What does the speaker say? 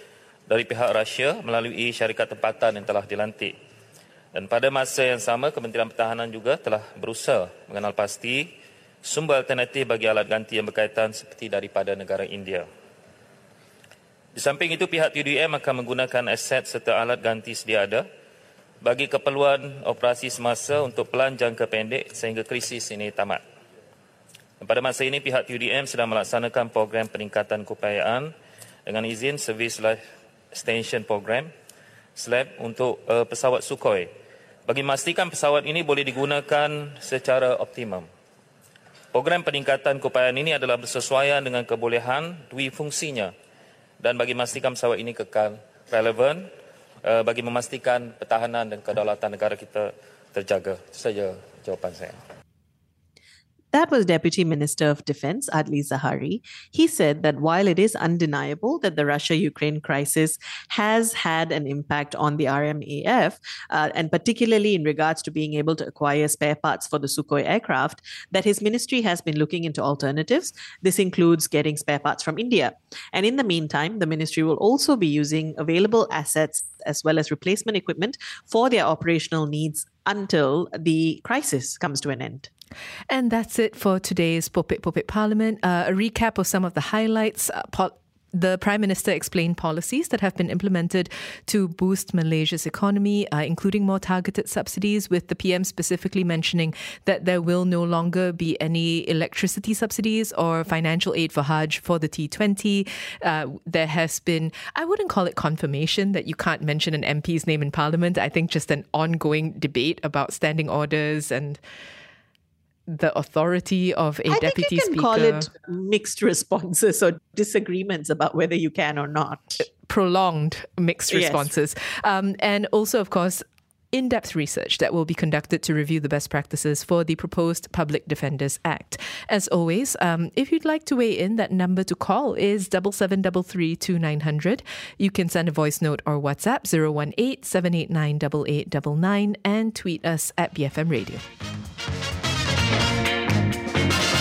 dari pihak Rusia melalui syarikat tempatan yang telah dilantik. Dan pada masa yang sama, Kementerian Pertahanan juga telah berusaha mengenal pasti sumber alternatif bagi alat ganti yang berkaitan seperti daripada negara India. Di samping itu, pihak TDM akan menggunakan aset serta alat ganti sedia ada bagi keperluan operasi semasa untuk pelan jangka pendek sehingga krisis ini tamat. Dan pada masa ini, pihak TUDM sedang melaksanakan program peningkatan keupayaan dengan izin Service Life Extension Program SLAP untuk uh, pesawat Sukhoi bagi memastikan pesawat ini boleh digunakan secara optimum. Program peningkatan keupayaan ini adalah bersesuaian dengan kebolehan dui fungsinya dan bagi memastikan pesawat ini kekal relevan uh, bagi memastikan pertahanan dan kedaulatan negara kita terjaga. Itu saja jawapan saya. That was Deputy Minister of Defense Adli Zahari. He said that while it is undeniable that the Russia Ukraine crisis has had an impact on the RMAF, uh, and particularly in regards to being able to acquire spare parts for the Sukhoi aircraft, that his ministry has been looking into alternatives. This includes getting spare parts from India. And in the meantime, the ministry will also be using available assets as well as replacement equipment for their operational needs until the crisis comes to an end. And that's it for today's Popit Popit Parliament. Uh, a recap of some of the highlights. Uh, the Prime Minister explained policies that have been implemented to boost Malaysia's economy, uh, including more targeted subsidies, with the PM specifically mentioning that there will no longer be any electricity subsidies or financial aid for Hajj for the T20. Uh, there has been, I wouldn't call it confirmation that you can't mention an MP's name in Parliament. I think just an ongoing debate about standing orders and the authority of a I deputy think you can speaker. call it mixed responses or disagreements about whether you can or not. Prolonged mixed Yes. responses. Um, and also, of course, in depth research that will be conducted to review the best practices for the proposed Public Defenders Act. As always, um, if you'd like to weigh in, that number to call is 7733 You can send a voice note or WhatsApp 018 789 8899 and tweet us at BFM Radio.